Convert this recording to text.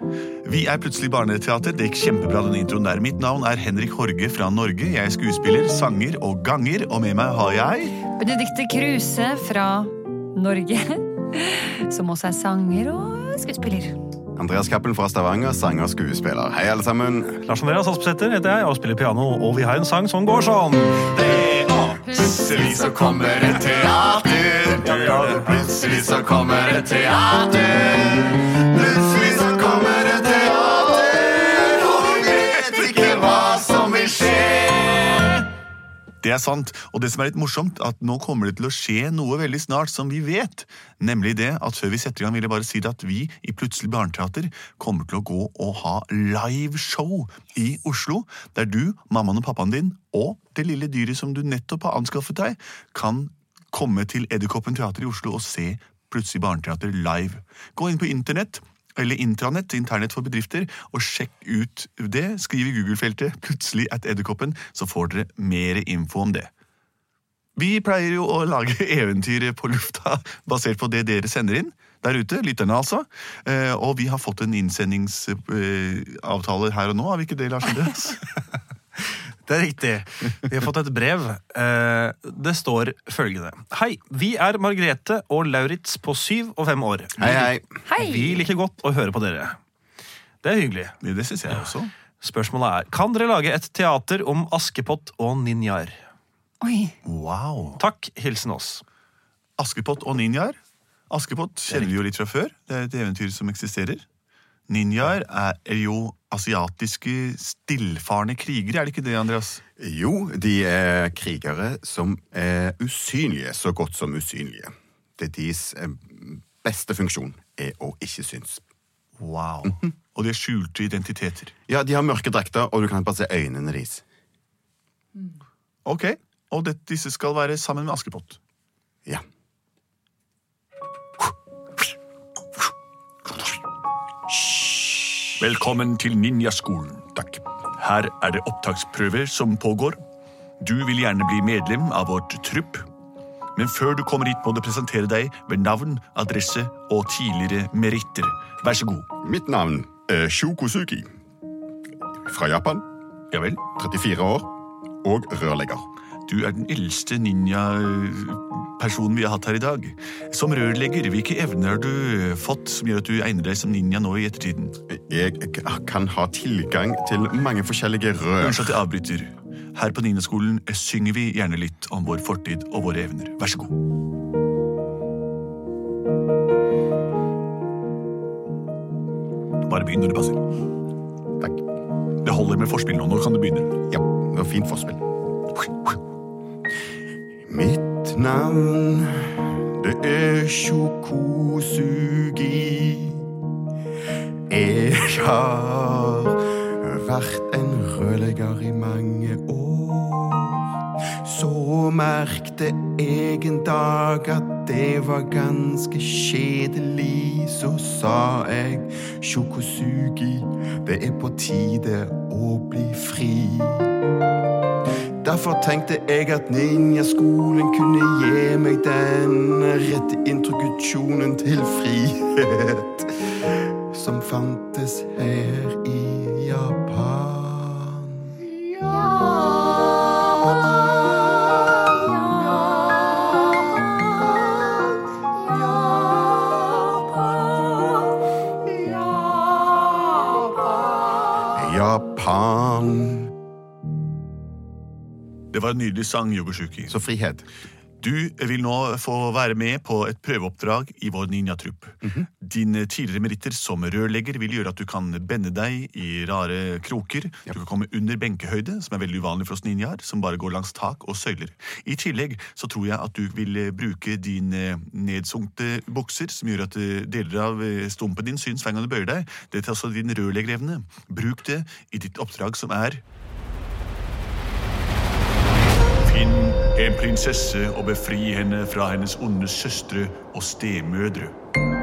Vi er plutselig barneteater. Det gikk kjempebra, den introen der. Mitt navn er Henrik Horge fra Norge. Jeg er skuespiller, sanger og ganger, og med meg har jeg Benedicte Kruse fra Norge, som også er sanger og skuespiller. Andreas Cappelen fra Stavanger, sanger og skuespiller. Hei, alle sammen. Lars Andreas Aspesæter heter jeg og spiller piano, og vi har en sang som går sånn. Plutselig så kommer et teater. Ja, ja, Plutselig så kommer et teater. Plutselig så kommer et teater, og vi vet ikke hva som vil skje. Det er sant, og det som er litt morsomt, at nå kommer det til å skje noe veldig snart som vi vet, nemlig det at før vi setter i gang, vil jeg bare si det at vi i Plutselig barneteater kommer til å gå og ha liveshow i Oslo, der du, mammaen og pappaen din, og det lille dyret som du nettopp har anskaffet deg, kan komme til Edderkoppen teater i Oslo og se Plutselig barneteater live. Gå inn på internett, eller intranett, internett for bedrifter, og sjekk ut det. Skriv i Google-feltet 'plutselig at Edderkoppen', så får dere mer info om det. Vi pleier jo å lage eventyr på lufta basert på det dere sender inn der ute, lytterne altså. Eh, Og vi har fått en innsendingsavtale her og nå, har vi ikke det, Lars Andreas? Det er riktig. Vi har fått et brev. Eh, Det står følgende. Hei, vi er Margrethe og Lauritz på syv og fem år. Hei, hei. Hei! Vi liker godt å høre på dere. Det er hyggelig. Ja, Det syns jeg også. Spørsmålet er, kan dere lage et teater om Askepott og ninjaer? Oi, Wow. Takk, hilsen oss. Askepott og ninjaer. Askepott kjenner vi jo litt fra før. Det er et eventyr som eksisterer. Ninjaer er jo asiatiske stillfarne krigere, er det ikke det, Andreas? Jo, de er krigere som er usynlige, så godt som usynlige. Det er deres eh, beste funksjon er å ikke synes. Wow. Og de er skjulte identiteter. Ja, de har mørke drakter, og du kan bare se øynene deres. Ok, Og det, disse skal være sammen med Askepott. Ja. Velkommen til ninjaskolen. Takk. Her er det opptaksprøver som pågår. Du vil gjerne bli medlem av vårt trupp. Men før du kommer hit, må du presentere deg ved navn, adresse og tidligere meritter. Vær så god. Mitt navn er Shukosuki. Fra Japan. Ja vel. 34 år. Og rørlegger. Du er den eldste ninja-personen vi har hatt her i dag. Som rørlegger, hvilke evner har du eh, fått som gjør at du egner deg som ninja nå i ettertiden? Jeg k- kan ha tilgang til mange forskjellige rør. Unnskyld at jeg avbryter. Her på Ninaskolen synger vi gjerne litt om vår fortid og våre evner. Vær så god. Bare begynn når det passer. Takk. Det holder med forspill nå. Nå kan du begynne. Ja, det var fint forspill. Mitt navn det er Shokosugi. Jeg har vært en rødlegger i mange år. Så merkte jeg en dag at det var ganske kjedelig. Så sa jeg Shokosugi, det er på tide å bli fri. Derfor tenkte jeg at ninjaskolen kunne gi meg den rette introduksjonen til frihet som fantes her i Japan. Japan. Det var en nydelig sang, Yogoshuki. Så frihet. Du vil nå få være med på et prøveoppdrag i vår ninjatrupp. Dine tidligere meritter som rørlegger vil gjøre at du kan bende deg i rare kroker. Du kan komme under benkehøyde, som er veldig uvanlig for oss ninjaer, som bare går langs tak og søyler. I tillegg så tror jeg at du vil eh, bruke dine nedsunkte bukser, som gjør at eh, deler av eh, stumpen din syns hver gang du bøyer deg. Det er også din rørleggerevne. Bruk det i ditt oppdrag, som er Finn en prinsesse og befri henne fra hennes onde søstre og stemødre.